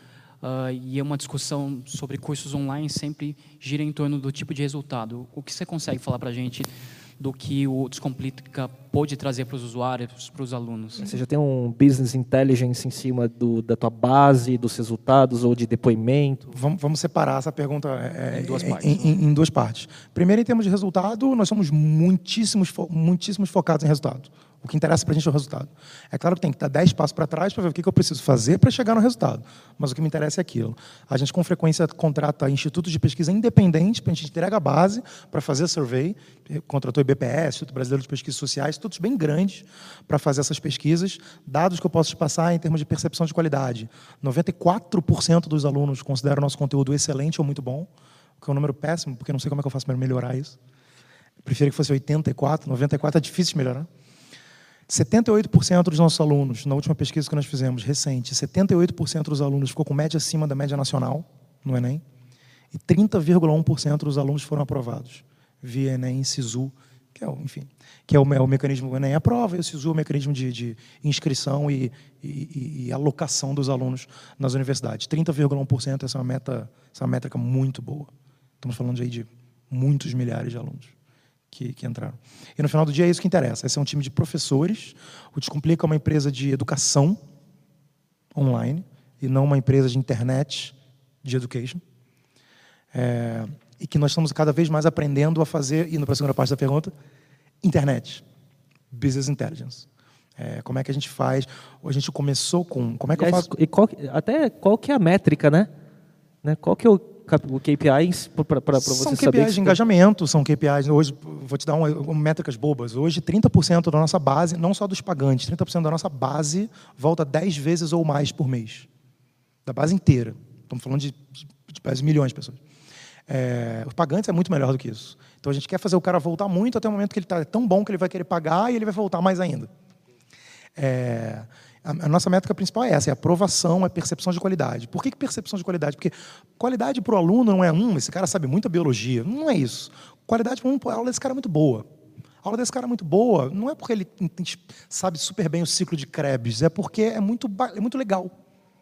Uh, e é uma discussão sobre cursos online sempre gira em torno do tipo de resultado. O que você consegue falar para a gente do que o Descomplica pode trazer para os usuários, para os alunos. Você já tem um business intelligence em cima do, da tua base, dos resultados ou de depoimento? Vamos, vamos separar essa pergunta é, em, duas partes, em, em, em, duas partes. Primeiro, em termos de resultado, nós somos muitíssimos, muitíssimos focados em resultado. O que interessa para a gente é o resultado. É claro que tem que dar 10 passos para trás para ver o que eu preciso fazer para chegar no resultado. Mas o que me interessa é aquilo. A gente, com frequência, contrata institutos de pesquisa independentes, para a gente entrega a base para fazer a survey. Contratou o IBPS, Instituto Brasileiro de Pesquisas Sociais, institutos bem grandes para fazer essas pesquisas. Dados que eu posso te passar em termos de percepção de qualidade. 94% dos alunos consideram o nosso conteúdo excelente ou muito bom, o que é um número péssimo, porque não sei como é que eu faço para melhorar isso. Prefiro que fosse 84, 94 é difícil de melhorar. 78% dos nossos alunos, na última pesquisa que nós fizemos, recente, 78% dos alunos ficou com média acima da média nacional no Enem, e 30,1% dos alunos foram aprovados via Enem SISU, que é, o, enfim, que é o, é o mecanismo do Enem a prova, e o SISU é o mecanismo de, de inscrição e, e, e, alocação dos alunos nas universidades. 30,1% essa é uma meta, essa é uma métrica muito boa. Estamos falando aí de muitos milhares de alunos que, que, entraram. E no final do dia é isso que interessa. Esse é um time de professores. O Descomplica é uma empresa de educação online e não uma empresa de internet de education. É, e que nós estamos cada vez mais aprendendo a fazer, indo para a segunda parte da pergunta, internet, business intelligence. É, como é que a gente faz? A gente começou com. Como é que e eu faço? E qual, até qual que é a métrica, né? né? Qual que é o KPIs para você são saber? KPIs de engajamento, são KPIs. Hoje, vou te dar um, um, métricas bobas. Hoje, 30% da nossa base, não só dos pagantes, 30% da nossa base volta 10 vezes ou mais por mês. Da base inteira. Estamos falando de, de, de milhões de pessoas. É, os pagantes é muito melhor do que isso. Então a gente quer fazer o cara voltar muito até o momento que ele está tão bom que ele vai querer pagar e ele vai voltar mais ainda. É, a, nossa métrica principal é essa, é aprovação, é percepção de qualidade. Por que, que percepção de qualidade? Porque qualidade para o aluno não é um, esse cara sabe muita biologia. Não é isso. Qualidade para um, a aula desse cara é muito boa. A aula desse cara é muito boa, não é porque ele sabe super bem o ciclo de Krebs, é porque é muito, é muito legal.